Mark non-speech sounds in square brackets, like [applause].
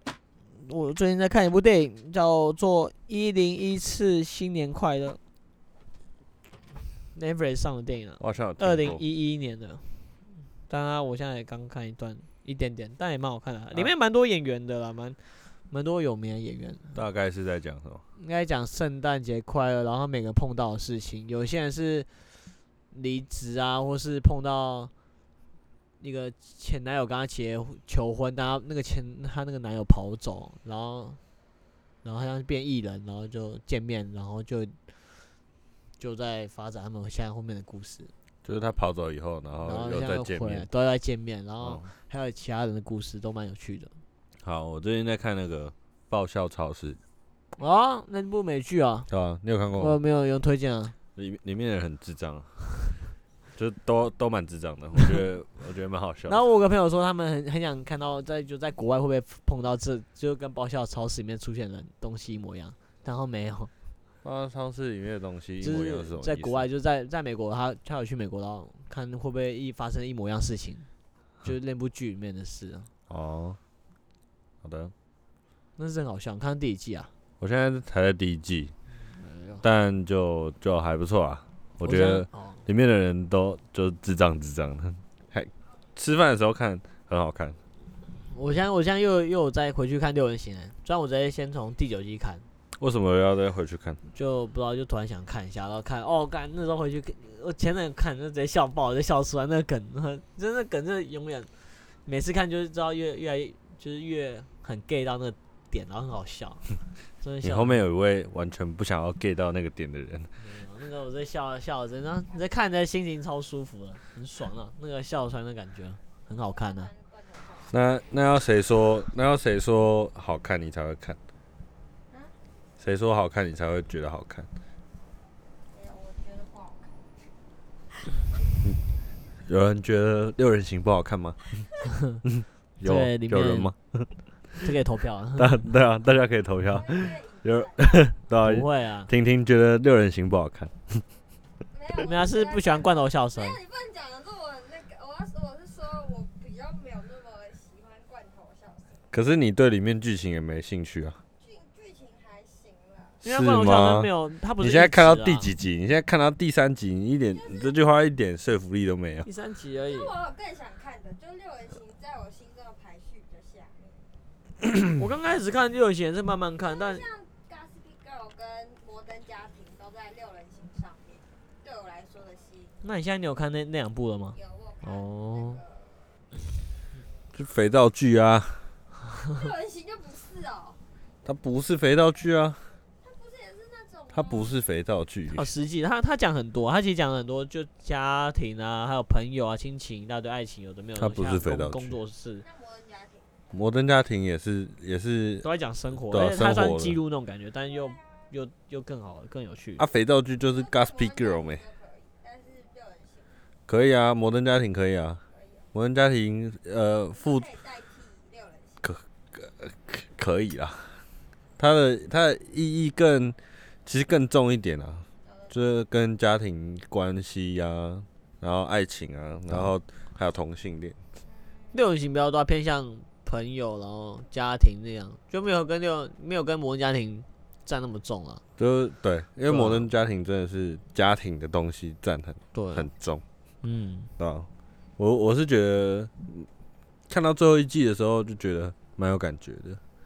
我最近在看一部电影，叫做《一零一次新年快乐》，Netflix 上的电影啊，我好像有听二零过一一年的。当然，我现在也刚看一段一点点，但也蛮好看的啊、里面蛮多演员的啦，蛮蛮多有名的演员。大概是在讲什么？应该讲圣诞节快乐，然后每个碰到的事情，有些人是离职啊，或是碰到那个前男友跟他结婚求婚，但他那个前他那个男友跑走，然后然后好像变艺人，然后就见面，然后就就在发展他们现在后面的故事，就是他跑走以后，然然后哦后又现在再又见回来，面。嗯都在见面，然后哦，还有其他人的故事都蛮有趣的。好，我最近在看那个《爆笑超市》，啊，那部美剧啊，对啊，你有看过我吗？没有有推荐啊。里面里面的人很智障啊， [laughs] 就都都蛮智障的，我觉得我觉得蛮好笑的。然后我有个朋友说，他们很很想看到在就在国外会不会碰到这就跟爆笑超市里面出现的东西一模一样，然后没 [laughs] 有，爆笑超市里面的东西一就模一样是什么意是思？在国外就在在美国，他他有去美国然后看会不会一发生一模一样事情，就是那部剧里面的事啊，哦，好的，那是很好笑。看第几季啊？我现在还在第一季，哎但就就还不错啊，我觉得想哦，里面的人都就智障智障的，还吃饭的时候看很好看。我现在我现在又又有再回去看六人行了，虽然我直接先从第九季看，为什么要再回去看？就不知道就突然想看一下，然后看哦，干那时候回去看我前阵看就直接笑爆，就笑出来那个梗，真的梗真的永远每次看就是知道越越来越就是越很 gay 到那个点，然后很 [laughs] 好笑，真的你笑。后面有一位完全不想要 get 到那个点的人，那个我在笑笑真的，你在看的心情超舒服的，很爽啊，那个笑出来的感觉很好看啊。那那要谁说？那要谁说好看你才会看？谁说好看你才会觉得好看？有人觉得六人行不好看 [laughs] 吗？有对里有人面吗？这可以投票 [laughs] 啊？大对啊，大家可以投票。有 [laughs] 对啊，不会啊，婷婷觉得六人行不好看， [laughs] 没有啊是不喜欢罐头笑声 [laughs] 没。有，你不能讲的是我那个，我要说我是说我比较没有那么喜欢罐头笑声，可是你对里面剧情也没兴趣啊，剧剧情还行啦，因是为罐头笑吗声没？有，他不是、啊你现在看到第？几集？你现在看到第三集，你一点你这句话一点说服力都没有。第三集而已因为。我有更想看的，就六人行在我心中的排序比较下面，我刚开始看就有些是慢慢看，但像《Gossip Girl》跟《摩登家庭》都在六人行上面，对我来说的吸引那你现在你有看那那两部了吗？有我看哦，就肥皂剧啊，那个六人行就不是哦，它不是肥皂剧啊，不是也是那种吗它不是肥皂剧。哦，实际他他讲很多，他其实讲了很多，就家庭啊，还有朋友啊，亲情一大堆，爱情有的没有的。他不是像肥工皂剧工作那《室摩登家庭》摩登家庭也是也是都在讲生活，对啊而且他生算活的记录那种感觉，但又又又更好，更有趣。啊，肥皂剧就是《 《Gossip Girl》没？但是六人行可以啊，摩登家庭可以啊，摩登家庭呃父可以代替六人行，可以啦，它的它的意义更其实更重一点啊，呃就是跟家庭关系呀、啊，然后爱情啊，嗯然后还有同性恋。六人行比较多，偏向朋友，然后家庭那样，就没有跟六没有跟摩登家庭占那么重啊。就是对，因为对啊摩登家庭真的是家庭的东西占很对很，重，嗯，对啊我我是觉得嗯看到最后一季的时候就觉得蛮有感觉的。